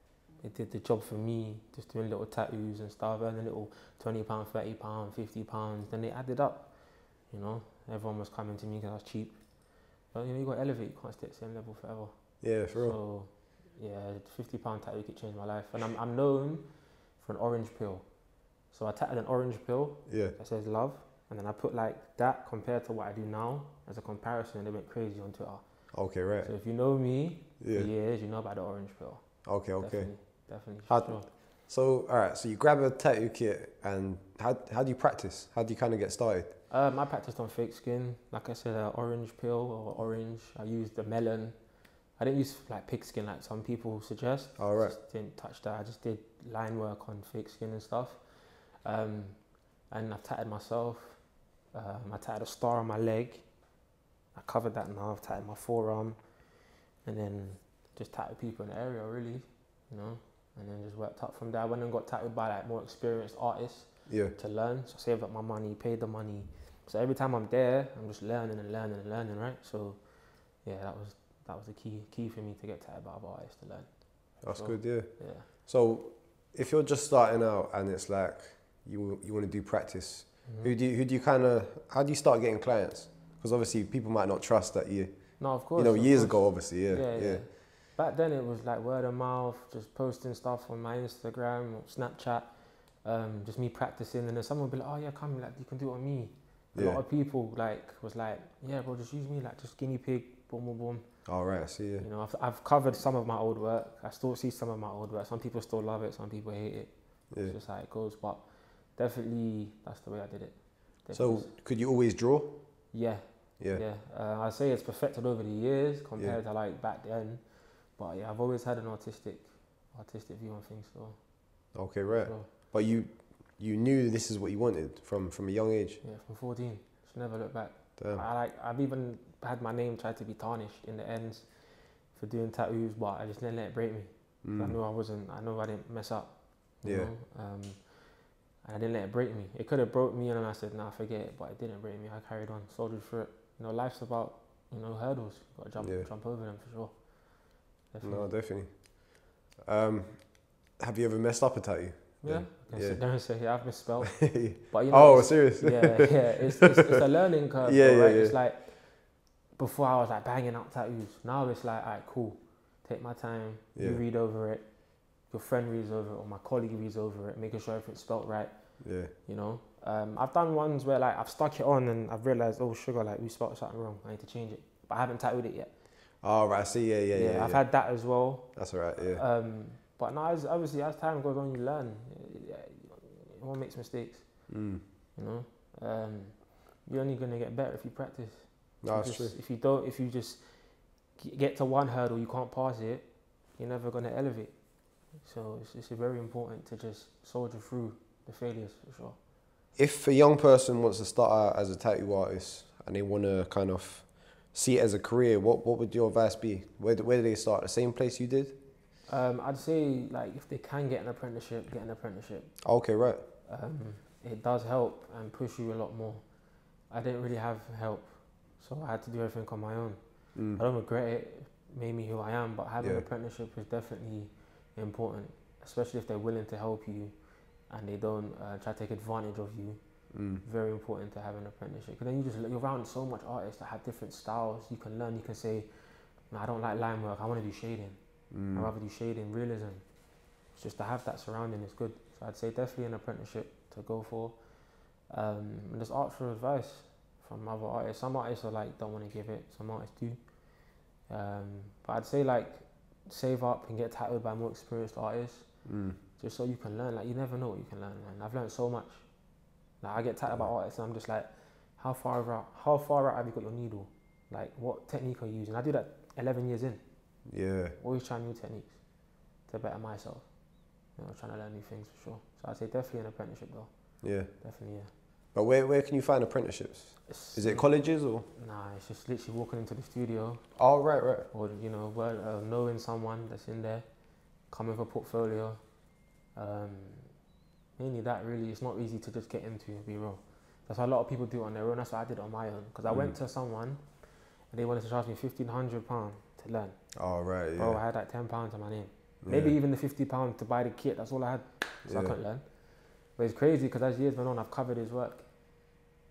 it did the job for me. Just doing little tattoos and stuff, earning little twenty pound, thirty pound, fifty pounds. Then they added up. You know, everyone was coming to me because I was cheap. But you know, you got to elevate. You can't stay at the same level forever. Yeah, for real. So, yeah, fifty pound tattoo kit changed my life, and I'm I'm known for an orange pill. So I tattooed an orange pill Yeah. that says love, and then I put like that compared to what I do now as a comparison. And they went crazy on Twitter. Okay, right. So if you know me Yeah. years, you know about the orange pill. Okay, okay. Definitely, definitely. How- sure. So, all right. So you grab a tattoo kit, and how how do you practice? How do you kind of get started? Um, I practiced on fake skin. Like I said, uh, orange pill or orange. I used the melon. I didn't use like pig skin like some people suggest. All right. Just didn't touch that. I just did line work on fake skin and stuff. Um, and I've tatted myself. Um, I tatted a star on my leg. I covered that now. I've tatted my forearm, and then just tattooed people in the area really, you know. And then just worked up from there. I went and got tattooed by like more experienced artists Yeah. to learn. So I saved up my money, paid the money. So every time I'm there, I'm just learning and learning and learning, right? So yeah, that was that was the key key for me to get tattooed by other artists to learn. That's sure. good. Yeah. Yeah. So, if you're just starting out and it's like you you want to do practice, Mhm. who do you, who do you kind of how do you start getting clients? Because obviously people might not trust that you. No, of course. you know, years course. ago, obviously, yeah, yeah, yeah, Back then it was like word of mouth, just posting stuff on my Instagram or Snapchat, um, just me practicing, and then someone would be like, "Oh yeah, come, like you can do it on me." A Yeah. lot of people like was like, "Yeah, bro, just use me, like just guinea pig, boom, boom, boom." All right, I see. Yeah. You know, I've, I've covered some of my old work. I still see some of my old work. Some people still love it. Some people hate it. yeah. It's just how it goes. But definitely, that's the way I did it. So, could you always draw? yeah, Yeah. yeah. Uh, I say it's perfected over the years compared to like back then. But yeah, I've always had an artistic, artistic view on things. So Okay, right. so, But you you knew this is what you wanted from from a young age. yeah, from 14, just never look back. Damn. I like. I've even had my name tried to be tarnished in the ends for doing tattoos, but I just didn't let it break me. I Mm. knew I wasn't. I know I didn't mess up. Yeah. Um, and I didn't let it break me. It could have broke me, and then I said, "Nah, forget it." But it didn't break me. I carried on, soldiered through it. You know, life's about you know hurdles. You got to jump, Yeah. jump over them for sure. Definitely. No, definitely. Um, have you ever messed up a tattoo? Yeah. then, I can yeah. sit there and say, "Yeah, I've misspelled." But you know, oh, it's- serious? yeah, yeah. It's, it's, it's a learning curve, Yeah, though, yeah, right? yeah. It's like before I was like banging out tattoos. Now it's like, alright, cool. Take my time. You read over it. Your friend reads over it, or my colleague reads over it, making sure everything's spelled right. Yeah. You know, um, I've done ones where like I've stuck it on and I've realized, oh sugar, like we spelled something wrong. I need to change it, but I haven't tattooed it yet. Oh, right. I see. Yeah, yeah, yeah. I've yeah. had that as well. That's all right. Yeah. Um, but now, as, obviously, as time goes on, you learn. Everyone makes mistakes. Mm. You know, um, you're only gonna get better if you practice. No, that's just- true. If you don't, if you just get to one hurdle, you can't pass it. You're never gonna elevate. So it's, it's very important to just soldier through the failures for sure. If a young person wants to start out as a tattoo artist and they want to kind of see it as a career, what, what would your advice be? Where, where do they start? The same place you did? Um, I'd say like if they can get an apprenticeship, get an apprenticeship. Okay, right. Um, it does help and push you a lot more. I didn't really have help, so I had to do everything on my own. Mm. I don't regret it. It made me who I am, but having Yeah. an apprenticeship is definitely important, especially if they're willing to help you and they don't uh, try to take advantage of you. Mm. Very important to have an apprenticeship because then you just you're around so much artists that have different styles. You can learn. You can say, no, I don't like line work. I want to do shading. I'd Mm. rather do shading, realism. It's just to have that surrounding is good. So I'd say definitely an apprenticeship to go for. Um, and just ask for advice from other artists. Some artists are like don't want to give it. Some artists do. Um, but I'd say like save up and get tattooed by more experienced artists, Mm. just so you can learn. Like you never know what you can learn, man. I've learned so much. Like I get tattooed by artists, and I'm just like, how far out? How far out have you got your needle? Like what technique are you using? I do that 11 years in Yeah. always trying new techniques to better myself. You know, trying to learn new things for sure. So I'd say definitely an apprenticeship though. Yeah. Definitely, yeah. But where, where can you find apprenticeships? It's, Is it colleges or? Nah, it's just literally walking into the studio Oh, right, right. or you know, well, uh, knowing someone that's in there, coming with a portfolio. Um, mainly that really. It's not easy to just get into. to Be real. That's why a lot of people do it on their own. That's what I did on my own. Because I Mm. went to someone, they wanted to charge me fifteen hundred pound to learn. Oh right, yeah. Bro, I had like ten pounds on my name. Maybe yeah. even the fifty pound to buy the kit. That's all I had, so I Yeah. couldn't learn. But it's crazy because as years went on, I've covered his work.